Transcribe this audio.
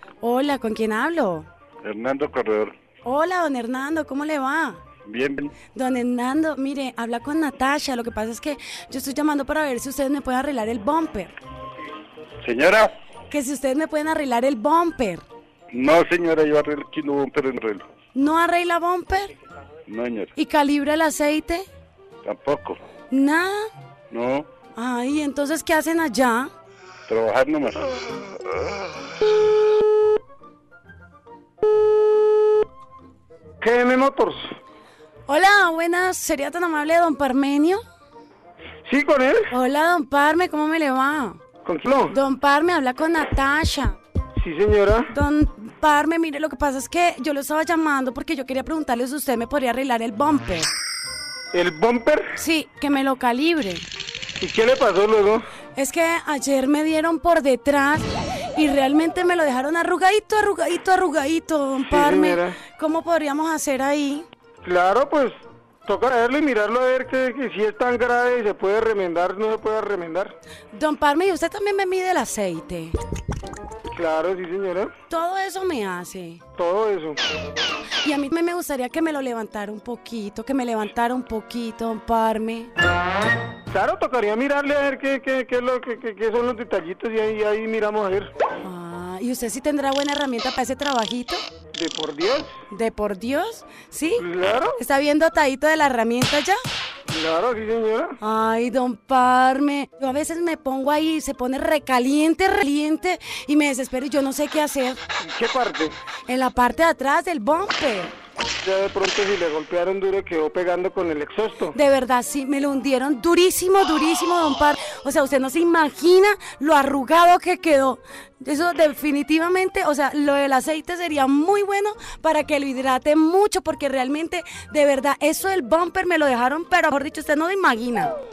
Hola, ¿con quién hablo? Hernando Corredor. Hola, don Hernando, ¿cómo le va? Bien, bien. Don Hernando, mire, habla con Natasha. Lo que pasa es que yo estoy llamando para ver si ustedes me pueden arreglar el bumper. Señora, Que si ustedes me pueden arreglar el bumper. no señora, yo arreglo aquí no hubo un perro en reloj. ¿No arregla bumper? No señora, ¿Y calibra el aceite? tampoco. Nada. No, Ay, entonces, ¿qué hacen allá? trabajar nomás. GM Motors. Hola, buenas. ¿Sería tan amable don Parmenio? ¿Sí con él? Hola, don Parme, ¿cómo me le va? ¿Con quién? No. Don Parme, habla con Natasha. Sí, señora. Don Parme, mire, lo que pasa es que yo lo estaba llamando porque yo quería preguntarle si usted me podría arreglar el bumper. ¿El bumper? Sí, que me lo calibre. ¿Y qué le pasó luego? Es que ayer me dieron por detrás y realmente me lo dejaron arrugadito, arrugadito, arrugadito, don Parme. señora. ¿Cómo podríamos hacer ahí? Claro, pues toca verlo y mirarlo a ver que, que si es tan grave y se puede remendar, no se puede remendar. Don Parme, y usted también me mide el aceite. Claro, sí, señora. Todo eso me hace. Todo eso. Y a mí me me gustaría que me lo levantara un poquito, que me levantara un poquito, don Parme. Claro, tocaría mirarle a ver qué, qué, qué es lo, qué, qué- qué son los detallitos y ahí, ahí miramos a ver. Ah, ¿y usted sí tendrá buena herramienta para ese trabajito? De por Dios. Pues ¿De por Dios? ¿Sí? Claro, ¿Está bien dotadito de la herramienta ya? claro, sí, señora. Ay, don Parme, yo a veces me pongo ahí, se pone recaliente, recaliente y me desespero y yo no sé qué hacer. ¿Y qué parte? En la parte de atrás del bumper. Ya de pronto si le golpearon duro quedó pegando con el exhausto. De verdad, sí, me lo hundieron durísimo, durísimo, don Parme. O sea, usted no se imagina lo arrugado que quedó. Eso definitivamente, o sea, lo del aceite sería muy bueno para que lo hidrate mucho, porque realmente, de verdad, eso del bumper me lo dejaron, pero mejor dicho, usted no lo imagina.